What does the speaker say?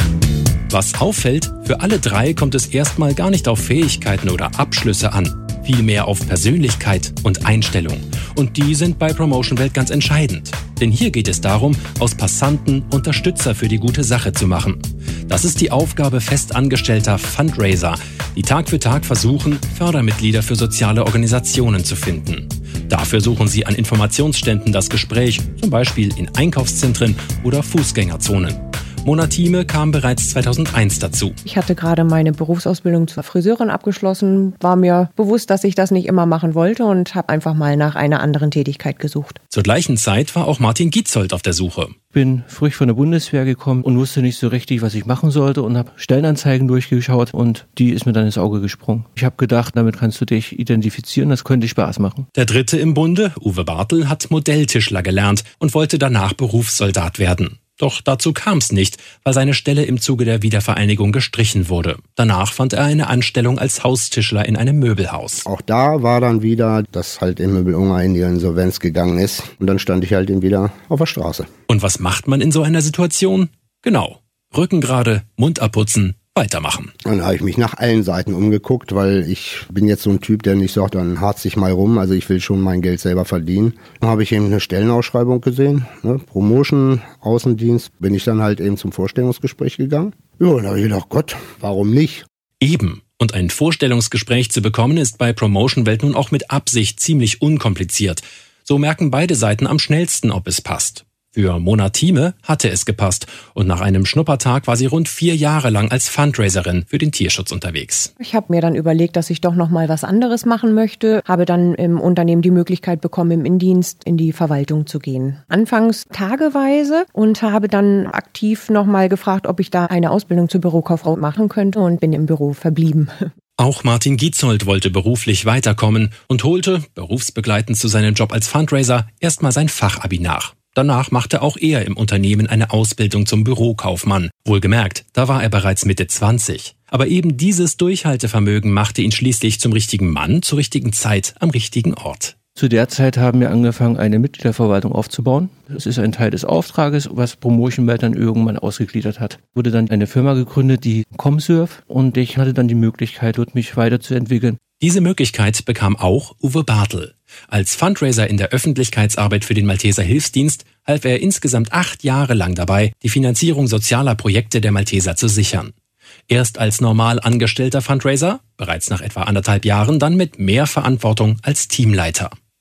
Was auffällt, für alle drei kommt es erstmal gar nicht auf Fähigkeiten oder Abschlüsse an, vielmehr auf Persönlichkeit und Einstellung. Und die sind bei Promotion Welt ganz entscheidend. Denn hier geht es darum, aus Passanten Unterstützer für die gute Sache zu machen. Das ist die Aufgabe festangestellter Fundraiser, die Tag für Tag versuchen, Fördermitglieder für soziale Organisationen zu finden. Dafür suchen sie an Informationsständen das Gespräch, zum Beispiel in Einkaufszentren oder Fußgängerzonen. Mona Thieme kam bereits 2001 dazu. Ich hatte gerade meine Berufsausbildung zur Friseurin abgeschlossen, war mir bewusst, dass ich das nicht immer machen wollte und habe einfach mal nach einer anderen Tätigkeit gesucht. Zur gleichen Zeit war auch Martin Gietzold auf der Suche. Bin frisch von der Bundeswehr gekommen und wusste nicht so richtig, was ich machen sollte und habe Stellenanzeigen durchgeschaut und die ist mir dann ins Auge gesprungen. Ich habe gedacht, damit kannst du dich identifizieren, das könnte Spaß machen. Der dritte im Bunde, Uwe Bartel, hat Modelltischler gelernt und wollte danach Berufssoldat werden. Doch dazu kam es nicht, weil seine Stelle im Zuge der Wiedervereinigung gestrichen wurde. Danach fand er eine Anstellung als Haustischler in einem Möbelhaus. Auch da war dann wieder, dass halt im Möbelunger in die Insolvenz gegangen ist. Und dann stand ich halt eben wieder auf der Straße. Und was macht man in so einer Situation? Genau. Rücken gerade, Mund abputzen, weitermachen. Dann habe ich mich nach allen Seiten umgeguckt, weil ich bin jetzt so ein Typ, der nicht sagt, dann harzt sich mal rum. Also ich will schon mein Geld selber verdienen. Dann habe ich eben eine Stellenausschreibung gesehen, ne? Promotion, Außendienst, bin ich dann halt eben zum Vorstellungsgespräch gegangen. Ja, und da habe ich gedacht, Gott, warum nicht? Eben. Und ein Vorstellungsgespräch zu bekommen, ist bei Promotion Welt nun auch mit Absicht ziemlich unkompliziert. So merken beide Seiten am schnellsten, ob es passt. Für Mona Thieme hatte es gepasst und nach einem Schnuppertag war sie rund vier Jahre lang als Fundraiserin für den Tierschutz unterwegs. Ich habe mir dann überlegt, dass ich doch noch mal was anderes machen möchte, habe dann im Unternehmen die Möglichkeit bekommen, im Indienst in die Verwaltung zu gehen. Anfangs tageweise und habe dann aktiv noch mal gefragt, ob ich da eine Ausbildung zur Bürokauffrau machen könnte und bin im Büro verblieben. Auch Martin Gietzold wollte beruflich weiterkommen und holte, berufsbegleitend zu seinem Job als Fundraiser, erstmal sein Fachabi nach. Danach machte auch er im Unternehmen eine Ausbildung zum Bürokaufmann. Wohlgemerkt, da war er bereits Mitte 20. Aber eben dieses Durchhaltevermögen machte ihn schließlich zum richtigen Mann zur richtigen Zeit am richtigen Ort. Zu der Zeit haben wir angefangen, eine Mitgliederverwaltung aufzubauen. Das ist ein Teil des Auftrages, was Promotion dann irgendwann ausgegliedert hat. Wurde dann eine Firma gegründet, die Comsurf, und ich hatte dann die Möglichkeit, dort mich weiterzuentwickeln. Diese Möglichkeit bekam auch Uwe Bartel. Als Fundraiser in der Öffentlichkeitsarbeit für den Malteser Hilfsdienst half er insgesamt acht Jahre lang dabei, die Finanzierung sozialer Projekte der Malteser zu sichern. Erst als normal angestellter Fundraiser, bereits nach etwa anderthalb Jahren, dann mit mehr Verantwortung als Teamleiter.